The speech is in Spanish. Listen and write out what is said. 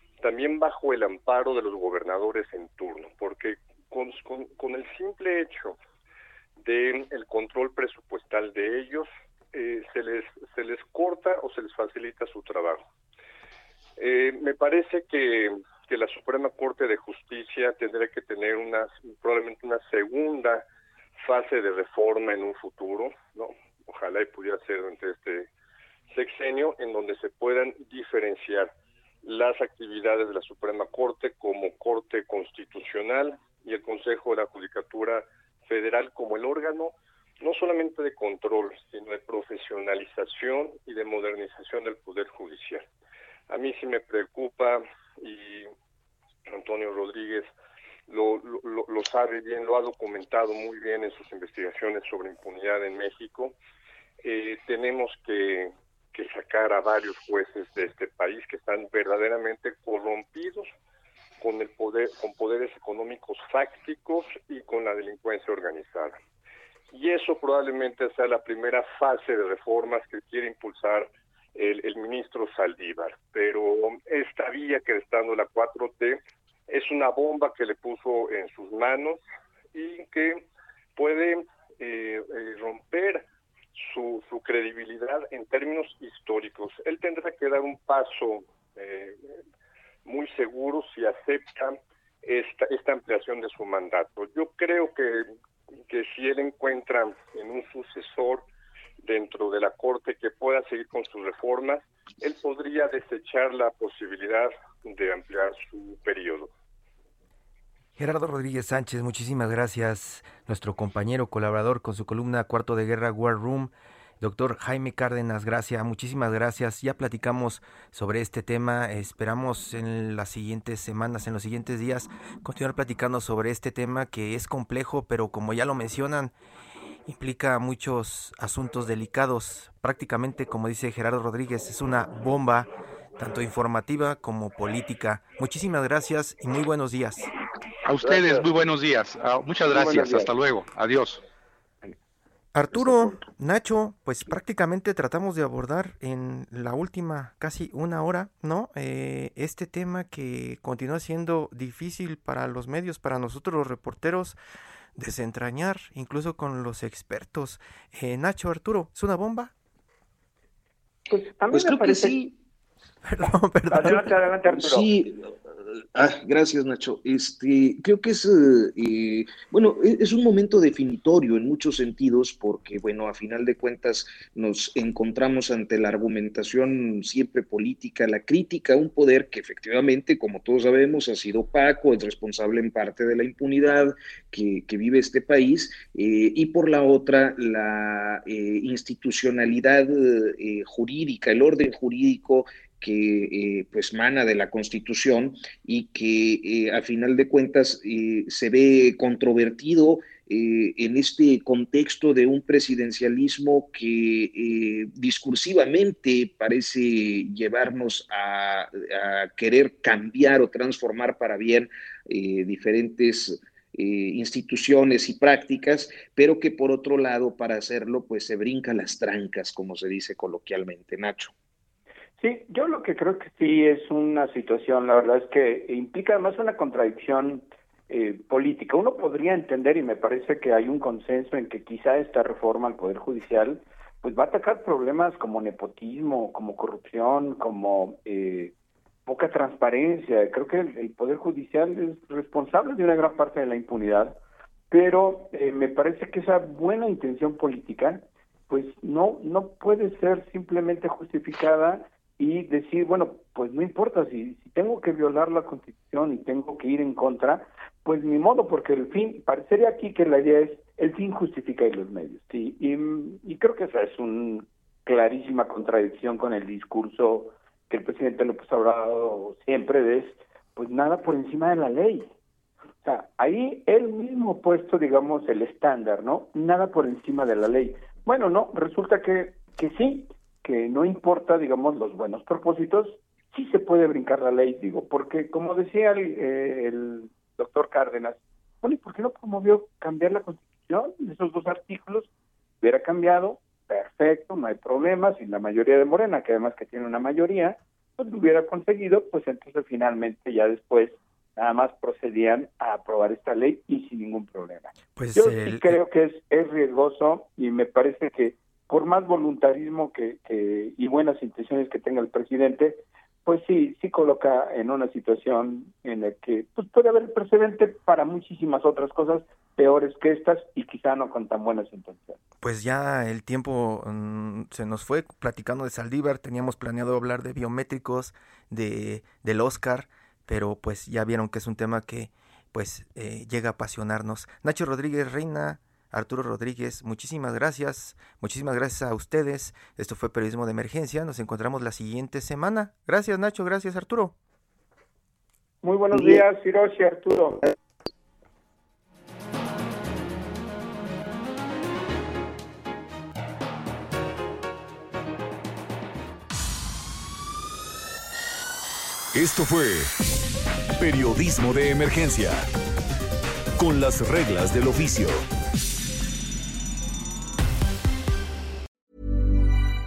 también bajo el amparo de los gobernadores en turno, porque con, con, el simple hecho del el control presupuestal de ellos, eh, se, les, se les corta o se les facilita su trabajo. Eh, me parece que, que la Suprema Corte de Justicia tendría que tener una, probablemente una segunda fase de reforma en un futuro, ¿no? Ojalá y pudiera ser durante este sexenio en donde se puedan diferenciar las actividades de la Suprema Corte como Corte Constitucional y el Consejo de la Judicatura Federal como el órgano no solamente de control, sino de profesionalización y de modernización del Poder Judicial. A mí sí me preocupa y Antonio Rodríguez lo, sabe bien, lo ha documentado muy bien en sus investigaciones sobre impunidad en México. Eh, tenemos que que sacar a varios jueces de este país que están verdaderamente corrompidos con el poder, con poderes económicos fácticos y con la delincuencia organizada. Y eso probablemente sea la primera fase de reformas que quiere impulsar el, ministro Saldívar. Pero esta vía que está dando la 4T es una bomba que le puso en sus manos y que puede eh, eh, romper su, su credibilidad en términos históricos. Él tendrá que dar un paso eh, muy seguro si acepta esta, esta ampliación de su mandato. Yo creo que, que si él encuentra en un sucesor dentro de la Corte que pueda seguir con sus reformas, él podría desechar la posibilidad de ampliar su periodo. Gerardo Rodríguez Sánchez, muchísimas gracias. Nuestro compañero colaborador con su columna Cuarto de Guerra War Room. Doctor Jaime Cárdenas, gracias, muchísimas gracias. Ya platicamos sobre este tema. Esperamos en las siguientes semanas, en los siguientes días, continuar platicando sobre este tema que es complejo, pero como ya lo mencionan, implica muchos asuntos delicados. Prácticamente, como dice Gerardo Rodríguez, es una bomba, tanto informativa como política. Muchísimas gracias y muy buenos días. A ustedes, muy buenos días. Ah, muchas gracias. Hasta luego. Adiós. Arturo, Nacho, pues prácticamente tratamos de abordar en la última casi una hora, ¿no? Eh, este tema que continúa siendo difícil para los medios, para nosotros los reporteros, desentrañar, incluso con los expertos. Eh, Nacho, Arturo, ¿es una bomba? Pues, a mí pues creo que sí. Perdón, perdón. Adelante, adelante, Arturo. Sí, Ah, gracias, Nacho. Este, creo que es, eh, eh, bueno, e, es un momento definitorio en muchos sentidos porque, bueno, a final de cuentas nos encontramos ante la argumentación siempre política, la crítica a un poder que efectivamente, como todos sabemos, ha sido opaco, es responsable en parte de la impunidad que, vive este país, eh, y por la otra, la institucionalidad jurídica, el orden jurídico que eh, pues mana de la Constitución y que eh, a final de cuentas eh, se ve controvertido en este contexto de un presidencialismo que discursivamente parece llevarnos a, querer cambiar o transformar para bien diferentes instituciones y prácticas, pero que por otro lado para hacerlo pues se brinca las trancas, como se dice coloquialmente, Nacho. Sí, yo lo que creo que sí es una situación, la verdad es que implica además una contradicción eh, política. Uno podría entender, y me parece que hay un consenso en que quizá esta reforma al Poder Judicial pues va a atacar problemas como nepotismo, como corrupción, como eh, poca transparencia. Creo que el, Poder Judicial es responsable de una gran parte de la impunidad, pero eh, me parece que esa buena intención política pues no no puede ser simplemente justificada y decir, bueno, pues no importa, si, si tengo que violar la Constitución y tengo que ir en contra, pues ni modo, porque el fin, parecería aquí que la idea es, el fin justifica los medios, ¿sí? Y, y creo que esa es una clarísima contradicción con el discurso que el presidente López Obrador siempre es, pues nada por encima de la ley. O sea, ahí él mismo ha puesto, digamos, el estándar, ¿no? Nada por encima de la ley. Bueno, no, resulta que, que sí, que no importa, digamos, los buenos propósitos, sí se puede brincar la ley, digo, porque como decía el, eh, el doctor Cárdenas, bueno, ¿y por qué no promovió cambiar la constitución? Esos dos artículos hubiera cambiado, perfecto, no hay problema, si la mayoría de Morena, que además que tiene una mayoría, pues lo hubiera conseguido, pues entonces finalmente ya después nada más procedían a aprobar esta ley y sin ningún problema. Pues Yo sí creo que es, es riesgoso y me parece que por más voluntarismo que, que y buenas intenciones que tenga el presidente, pues sí, sí coloca en una situación en la que pues puede haber precedente para muchísimas otras cosas peores que estas y quizá no con tan buenas intenciones. Pues ya el tiempo mm, se nos fue platicando de Saldívar, teníamos planeado hablar de biométricos, de del Oscar, pero pues ya vieron que es un tema que pues eh, llega a apasionarnos. Nacho Rodríguez Reina, Arturo Rodríguez, muchísimas gracias, muchísimas gracias a ustedes. Esto fue Periodismo de Emergencia, nos encontramos la siguiente semana. Gracias Nacho, gracias Arturo. Muy buenos días, Hiroshi, Arturo. Esto fue Periodismo de Emergencia, con las reglas del oficio.